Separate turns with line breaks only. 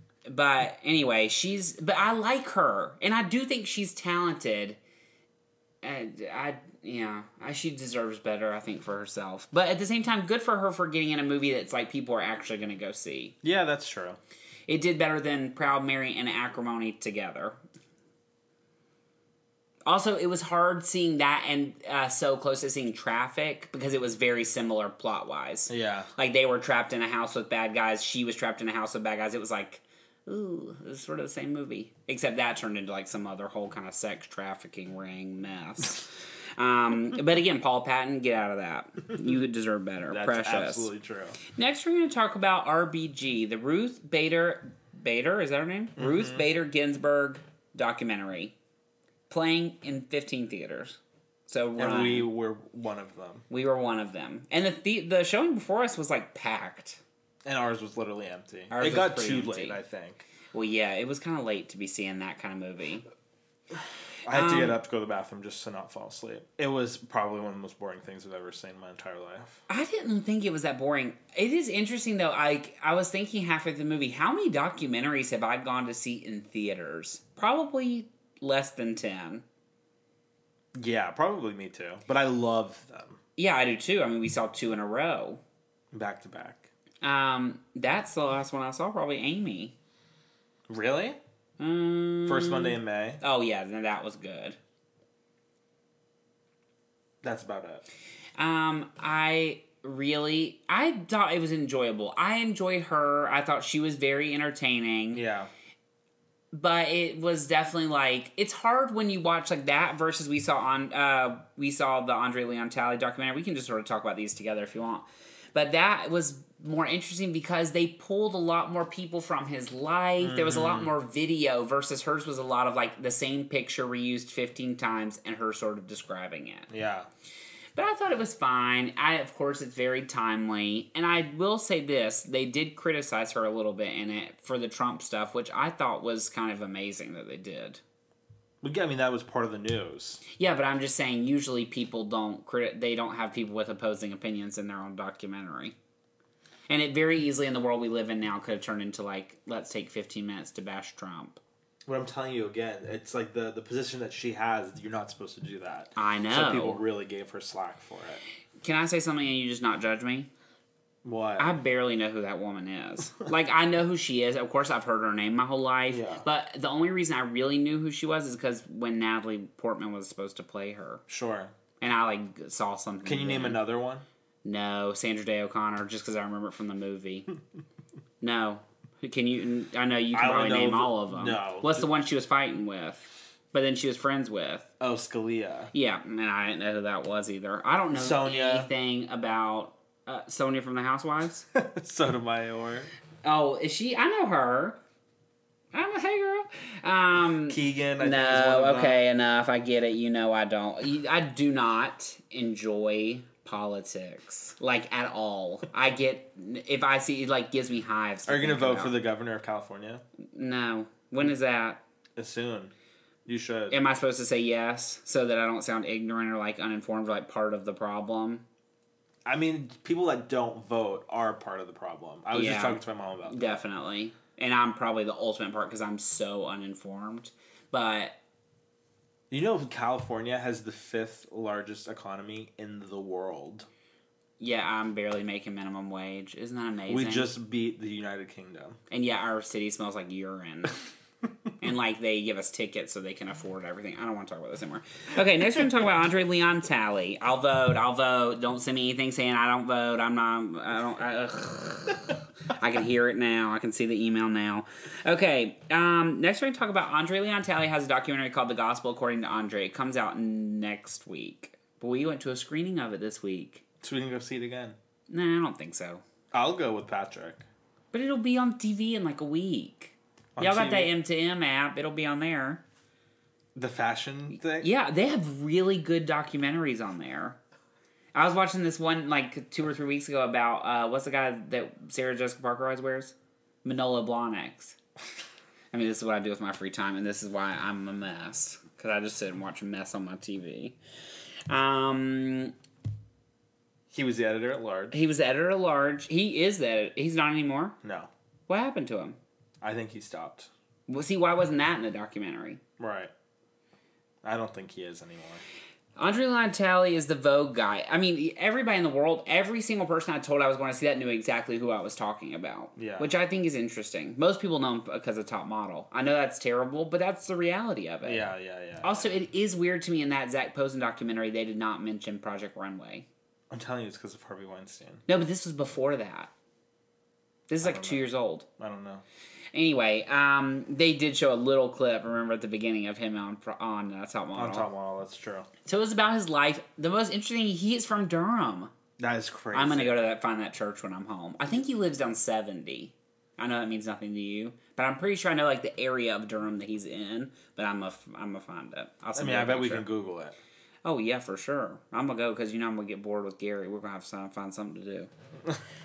but anyway, she's. But I like her, and I do think she's talented. And I, yeah, I, she deserves better. I think for herself, but at the same time, good for her for getting in a movie that's like people are actually going to go see.
yeah, that's true.
It did better than Proud Mary and Acrimony together. Also, it was hard seeing that and uh, so close to seeing Traffic because it was very similar plot wise
Yeah.
like they were trapped in a house with bad guys she was trapped in a house with bad guys it was like ooh it was sort of the same movie except that turned into like some other whole kind of sex trafficking ring mess um, but again paul patton get out of that you deserve better
That's
precious
absolutely true.
next we're going to talk about rbg the ruth bader bader is that her name
Mm-hmm.
ruth bader ginsburg documentary playing in 15 theaters so run.
And we were one of them.
we were one of them and the, the the showing before us was like packed
And ours was literally empty.
Ours
it
was
got
pretty
too
empty.
late, I think.
Well, yeah, it was kind of late to be seeing that kind of movie.
I had to get
Um,
up to go to the bathroom just to not fall asleep. It was probably one of the most boring things I've ever seen in my entire life.
I didn't think it was that boring. It is interesting though. I I was thinking halfway through the movie, how many documentaries have I gone to see in theaters? Probably less than ten.
Yeah, probably me too. But I love them
Yeah, I do too. I mean, we saw two in a row.
back to back.
Um, that's the last one I saw. Probably Amy.
Really?
Um,
First Monday in May.
Oh yeah, then that was good.
That's about it.
Um, I really I thought it was enjoyable. I enjoyed her. I thought she was very entertaining.
Yeah.
but it was definitely like it's hard when you watch like that versus we saw on uh we saw the Andre Leon Talley documentary. We can just sort of talk about these together if you want. But that was more interesting because they pulled a lot more people from his life. There was a lot more video versus hers was a lot of like the same picture reused 15 times and her sort of describing it.
Yeah.
But I thought it was fine. I, of course, it's very timely. And I will say this they did criticize her a little bit in it for the Trump stuff, which I thought was kind of amazing that they did.
But yeah, I mean, that was part of the news.
Yeah, but I'm just saying, usually people don't crit- they don't have people with opposing opinions in their own documentary. And it very easily in the world we live in now could have turned into like, let's take 15 minutes to bash Trump.
What I'm telling you again, it's like the, the position that she has, you're not supposed to do that.
I know.
So people really gave her slack for it.
Can I say something and you just not judge me?
What?
I barely know who that woman is. Like I know who she is. Of course, I've heard her name my whole life.
Yeah.
But the only reason I really knew who she was is because when Natalie Portman was supposed to play her,
sure.
and I like saw something.
Can you name
then.
another one?
No, Sandra Day O'Connor, just because I remember it from the movie. no, can you? I know you can
I don't
probably
know
name
the-
all of them.
no.
What's the one she was fighting with? But then she was friends with.
Oh, Scalia.
Yeah, and I didn't know who that was either. I don't know
Sonya.
anything about uh, Sonia from The Housewives.
Sotomayor.
Oh, is she? I know her. I'm a hey girl. Um,
Keegan, I think is one of
no,
them.
okay, enough. I get it. You know, I don't. you- I do not enjoy politics like at all. I get if I see it like gives me hives. to
Are you gonna
think
vote
about.
for the governor of California?
No. When is that?
As soon. You should.
Am I supposed to say yes so that I don't sound ignorant or like uninformed, like part of the problem?
I mean, people that don't vote are part of the problem. I was
Yeah.
just talking to my mom about that.
Definitely. And I'm probably the ultimate part because I'm so uninformed. But
You know, California has the fifth largest economy in the world.
yeah, I'm barely making minimum wage. Isn't that amazing?
We just beat the United Kingdom.
and yeah, our city smells like urine. and like they give us tickets so they can afford everything. I don't want to talk about this anymore. Okay, next we're gonna talk about Andre Leon Talley. I'll vote. I'll vote. Don't send me anything saying I don't vote. I'm not. I don't. I, ugh. I can hear it now. I can see the email now. Okay. Um. Next we're gonna talk about Andre Leon Talley has a documentary called The Gospel According to Andre. It comes out next week. But we went to a screening of it this week.
So we can go see it again.
Nah, I don't think so.
I'll go with Patrick.
But it'll be on TV in like a week.
On
Y'all got that
TV.
M2M app. It'll be on there.
The fashion thing?
Yeah, they have really good documentaries on there. I was watching this one like two or three weeks ago about uh, what's the guy that Sarah Jessica Parker always wears? Manolo Blahniks. I mean, this is what I do with my free time, and this is why I'm a mess because I just sit and watch mess on my TV. Um,
He was the editor at large.
he was the editor at large. He is that. He's not anymore.
No.
What happened to him?
I think he stopped.
Well, see, why wasn't that in the documentary?
Right. I don't think he is anymore.
Andre Lantelli is the Vogue guy. I mean, everybody in the world, every single person I told I was going to see that knew exactly who I was talking about.
Yeah.
Which I think is interesting. Most people know him because of Top Model. I know that's terrible, but that's the reality of it.
Yeah, yeah, yeah.
Also, it is weird to me in that Zach Posen documentary, they did not mention Project Runway.
I'm telling you, it's because of Harvey Weinstein.
No, but this was before that. This is like two years old.
I don't know.
Anyway, um, they did show a little clip. Remember at the beginning of him on on uh, Top Model.
On top of all, that's true.
So it was about his life. The most interesting. He is from Durham.
That is crazy.
I'm gonna go to that find that church when I'm home. I think he lives down 70. I know that means nothing to you, but I'm pretty sure I know like the area of Durham that he's in. But I'm a I'm gonna find it. I'll
I
send
mean,
you a
I bet we
picture.
can Google it.
Oh yeah, for sure. I'm gonna go because you know I'm gonna get bored with Gary. We're gonna have to find something to do.